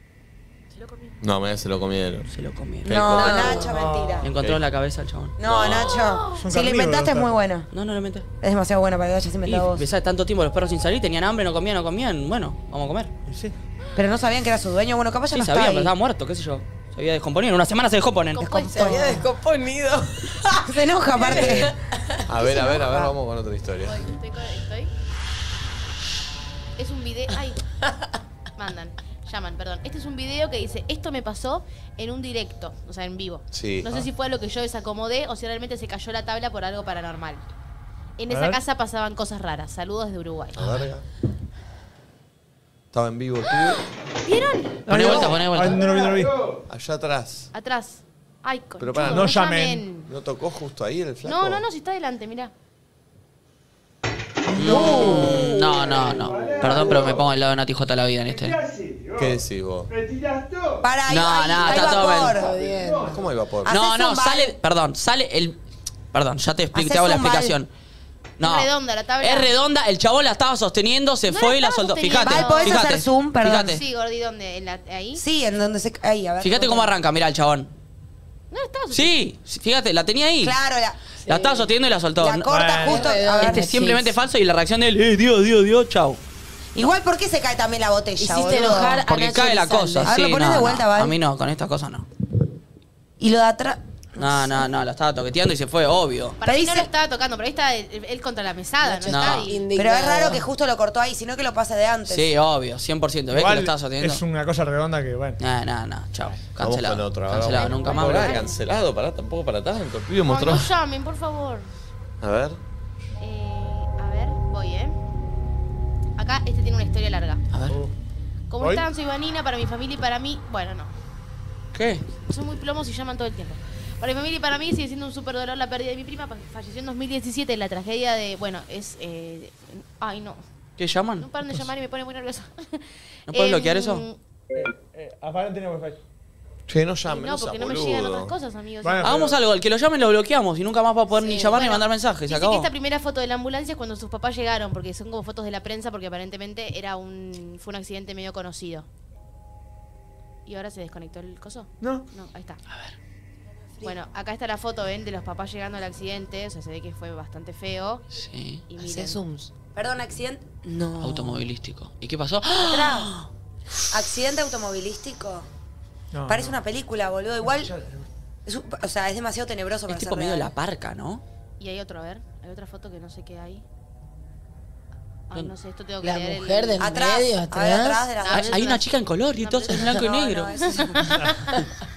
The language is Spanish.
No, me se lo comieron. Se lo comieron. No, Qué Nacho, mentira. Le encontraron la cabeza al chabón. No, No. Es Nacho. un Si lo carnívoro, inventaste es está. muy bueno. No, no lo inventé. Es demasiado bueno para que lo hayas Y inventado vos. pensá, tanto tiempo los perros sin salir, tenían hambre, no comían, no comían. Bueno, vamos a comer. Sí. Pero no sabían que era su dueño. Bueno, capaz ya Sí, no sabía, está pero estaba ahí. muerto, qué sé yo. Se había descomponido. En una semana se descomponen. Se había descomponido. Se enoja aparte. A ver, a ver, a ver, vamos con otra historia. Estoy, estoy, con- estoy. Es un video. Ay. Mandan. Llaman, perdón. Este es un video que dice, esto me pasó en un directo, o sea, en vivo. Sí. Ah. No sé si fue lo que yo desacomodé o si realmente se cayó la tabla por algo paranormal. En A esa ver. casa pasaban cosas raras. Saludos de Uruguay. A ver, acá. Estaba en vivo el pibe. ¿Vieron? Poné Ay, vuelta, poné vuelta. Ay, no lo vi, no lo vi. Allá atrás. Atrás. Ay, con Pero pará, chudo, no llamen. ¿No tocó justo ahí el flaco? No, no, no, si está adelante, mirá. Uh. No, no, no. Perdón, pero me pongo al lado de Nati J la vida en este. ¿Qué decís vos? Para, ahí, No, ahí, no, ahí está todo vapor. bien. Está bien. ¿Cómo iba por? Ah. No, Eh, Hacés no, un bal. sale. Perdón, sale el. Perdón, ya te explico, te Hacés hago la un bal. explicación. No. Es redonda la tabla. Es redonda, el chabón la estaba sosteniendo, se No fue la y la estaba soltó. sosteniendo. Fíjate. Val, ¿podés fíjate, hacer zoom? Perdón. Fíjate, Sí, Gordi, ¿dónde? ¿En la- ¿Ahí? Sí, en donde se. Ahí, a ver. fíjate cómo arranca, mirá el chabón. No, estaba Sí, sí, fíjate, la tenía ahí. Claro, la, La estaba sosteniendo y la soltó. la corta Bueno. justo. a ver. Este es simplemente Chips. falso y la reacción de él, eh, Dios, Dios, Dios, chau. Igual, ¿por qué se cae también la botella? Hiciste boludo? enojar a- Porque Nacho cae la Elizalde. cosa. A ver, sí, ¿lo pones no, de no. vuelta, Val? A mí no, con estas cosas no. Y lo de atrás. No, no, no, la estaba toqueteando y se fue, obvio. Para mí no Pero dice- lo estaba tocando, pero ahí está él, él contra la mesada, no, No. está ahí. Pero es raro que justo lo cortó ahí, sino que lo pase de antes. Sí, obvio, 100%. ¿Ves que Igual lo estaba sosteniendo? es una cosa redonda que, bueno. No, no, no, chau. Vamos Cancelado. con otra. Cancelado, vamos. nunca más. Pará, bro. cancelado, pará, tampoco para tanto. El pibe No, mostró. no llamen, por favor. A ver. Eh, a ver, voy, ¿eh? Acá este tiene una historia larga. A ver. ¿Cómo ¿Voy? están? Soy Vanina, para mi familia y para mí. Bueno, no. ¿Qué? Son muy plomos y llaman todo el tiempo. Para mi familia y para mí sigue siendo un súper dolor la pérdida de mi prima. pa- Falleció en 2017 en la tragedia de. Bueno, es. eh, ay, no. ¿Qué llaman? No paran de llamar y me pone muy nerviosa. ¿No puedes Em, bloquear eso? Eh, afuera no tiene wifi. Che, no Ah, llamen, No, porque no me llegan otras cosas, amigos. Bueno, Hagamos algo, el que lo llamen lo bloqueamos y nunca más va a poder ni llamar ni Bueno, mandar mensajes. Se dice acabó. que esta primera foto de la ambulancia es cuando sus papás llegaron, porque son como fotos de la prensa, porque aparentemente era un, fue un accidente medio conocido. ¿Y ahora se desconectó el coso? No. No, ahí está. A ver. Bueno, acá está la foto, ven, de los papás llegando al accidente, o sea, se ve que fue bastante feo. Sí. Y Hacía miren, zooms. Perdón, accidente. No. Automovilístico. ¿Y qué pasó? ¡Ah! Atrás. Accidente automovilístico. No, Parece no. una película, boludo. Igual. es un- o sea, es demasiado tenebroso para Es tipo ser medio real. la parca, ¿no? y hay otro, a ver, hay otra foto que no sé qué hay. Ay, no sé, esto tengo que La leer el- mujer de- Atrás, medio, a ver, atrás. atrás de la Ah, Hay, hay una chica en color y No, todo es en blanco y No, no, negro. eso es- Para